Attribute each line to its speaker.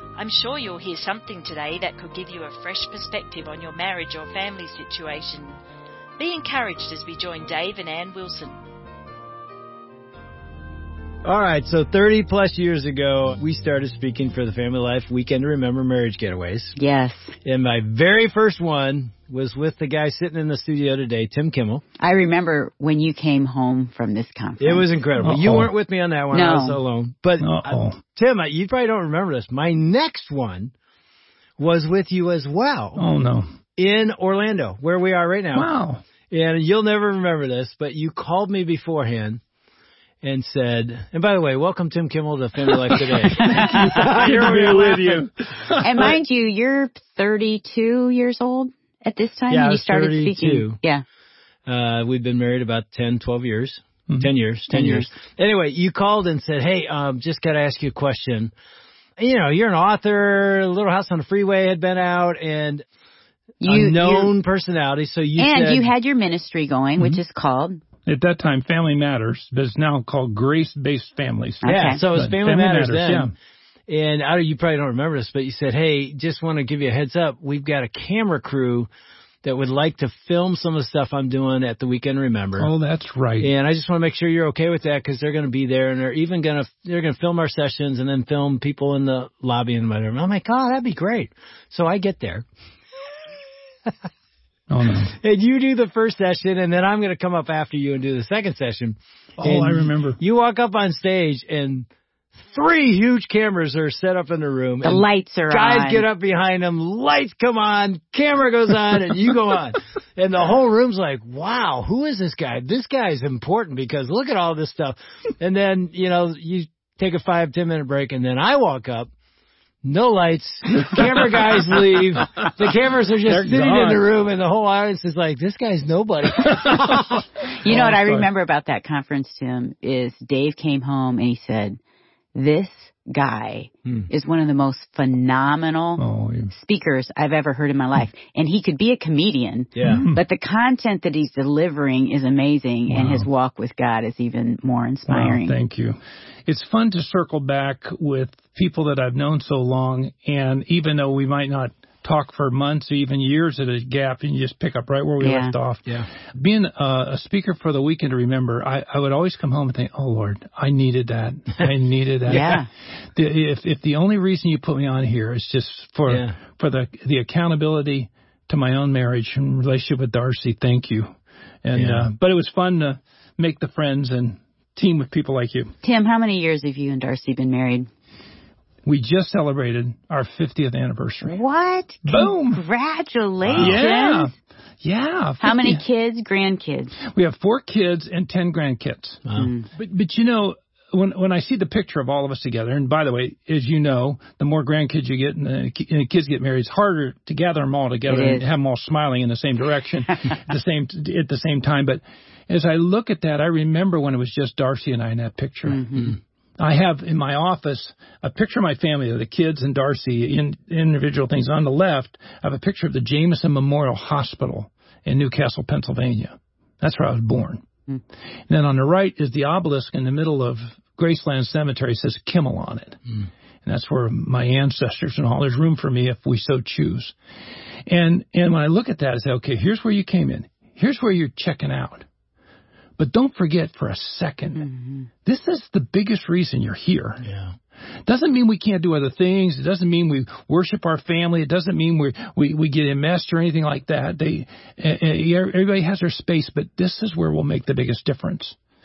Speaker 1: I'm sure you'll hear something today that could give you a fresh perspective on your marriage or family situation. Be encouraged as we join Dave and Ann Wilson.
Speaker 2: All right, so 30 plus years ago, we started speaking for the Family Life Weekend to Remember Marriage Getaways.
Speaker 3: Yes.
Speaker 2: And my very first one was with the guy sitting in the studio today, Tim Kimmel.
Speaker 3: I remember when you came home from this conference.
Speaker 2: It was incredible.
Speaker 4: Uh-oh.
Speaker 2: You weren't with me on that one.
Speaker 3: No.
Speaker 2: I was alone. But uh, Tim, you probably don't remember this. My next one was with you as well
Speaker 4: Oh no!
Speaker 2: in Orlando, where we are right now.
Speaker 4: Wow.
Speaker 2: And you'll never remember this, but you called me beforehand and said, and by the way, welcome Tim Kimmel to Family Life Today.
Speaker 4: Here we are with you.
Speaker 3: and mind you, you're 32 years old at this time
Speaker 2: Yeah, I
Speaker 3: when you
Speaker 2: was
Speaker 3: started
Speaker 2: 32.
Speaker 3: speaking. Yeah.
Speaker 2: Uh, we've been married about 10, 12 years.
Speaker 4: Mhm.
Speaker 2: 10 years, 10,
Speaker 3: 10
Speaker 2: years. Anyway, you called and said, hey, um, just got to ask you a question. You know, you're an author, Little House on the Freeway had been out, and
Speaker 3: You,
Speaker 2: a known
Speaker 3: you-
Speaker 2: personality. So you
Speaker 3: and
Speaker 2: said,
Speaker 3: you had your ministry going, which is called
Speaker 4: At that time, Family Matters, but it's now called Grace-Based Families.
Speaker 2: yeah, so it was Family,
Speaker 4: Family
Speaker 2: Matters,
Speaker 4: Matters,
Speaker 2: then. And I, you probably don't remember this, but you said, hey, just want to give you a heads up. We've got a camera crew that would like to film some of the stuff I'm doing at the Weekend Remember.
Speaker 4: Oh, that's right.
Speaker 2: And I just want to make sure you're okay with that because they're going to be there and they're even going to they're going to film our sessions and then film people in the lobby and whatever. I'm like, oh, that'd be great. So I get there
Speaker 4: Oh no.
Speaker 2: and you do the first session and then I'm going to come up after you and do the second session.
Speaker 4: Oh,
Speaker 2: And
Speaker 4: I remember.
Speaker 2: You walk up on stage and three huge cameras are set up in the room.
Speaker 3: the
Speaker 2: and
Speaker 3: lights are
Speaker 2: Guys
Speaker 3: on.
Speaker 2: Guys get up behind them, lights come on, camera goes on, and you go on. And the whole room's like, wow, who is this guy? This guy's important because look at all this stuff. And then, you know, you take a five, ten minute break, and then I walk up. No lights. Camera guys leave. The cameras are just
Speaker 4: They're
Speaker 2: sitting in the room, and the whole audience is like, "This guy's nobody."
Speaker 3: You know
Speaker 4: Oh,
Speaker 3: what I remember about that conference, Tim, is Dave came home and he said, this guy
Speaker 2: Hmm.
Speaker 3: is one of the most phenomenal
Speaker 4: Oh, yeah.
Speaker 3: speakers I've ever heard in my life. And he could be a comedian,
Speaker 2: yeah.
Speaker 3: but the content that he's delivering is amazing and his walk with God is even more inspiring.
Speaker 4: Wow, thank you. It's fun to circle back with people that I've known so long, and even though we might not talk for months even years at a gap, and you just pick up right where we
Speaker 3: Yeah.
Speaker 4: left off.
Speaker 2: Yeah.
Speaker 4: Being uh, a speaker for the weekend to remember, I, I would always come home and think, "Oh Lord, I needed that. I needed that."
Speaker 3: Yeah.
Speaker 4: The, if if the only reason you put me on here is just for
Speaker 2: Yeah.
Speaker 4: for the the accountability to my own marriage and relationship with Darcy, thank you. And
Speaker 2: Yeah.
Speaker 4: uh, but it was fun to make the friends and team with people like you.
Speaker 3: Tim, how many years have you and Darcy been married?
Speaker 4: We just celebrated our 50th anniversary.
Speaker 3: What?
Speaker 4: Boom.
Speaker 3: Congratulations.
Speaker 4: Yeah. Yeah.
Speaker 3: How many kids, grandkids?
Speaker 4: We have four kids and 10 grandkids.
Speaker 2: Wow.
Speaker 4: But but you know when when I see the picture of all of us together, and by the way, as you know, the more grandkids you get and the, and the kids get married, it's harder to gather them all together and have them all smiling in the same direction at the same at the same time. But as I look at that, I remember when it was just Darcy and I in that picture.
Speaker 3: Mm-hmm.
Speaker 4: I have in my office a picture of my family, of the kids and Darcy, in individual things. On the left, I have a picture of the Jameson Memorial Hospital in New Castle, Pennsylvania. That's where I was born. Hmm. And then on the right is the obelisk in the middle of Graceland Cemetery. It says Kimmel on it. Hmm. And that's where my ancestors and all. There's room for me if we so choose. And and when I look at that, I say, okay, here's where you came in. Here's where you're checking out. But don't forget for a 2nd this is the biggest reason you're here.
Speaker 2: Yeah.
Speaker 4: Doesn't mean we can't do other things. It doesn't mean we worship our family. It doesn't mean we we we get enmeshed or anything like that. They uh, uh, everybody has their space, but this is where we'll make the biggest difference.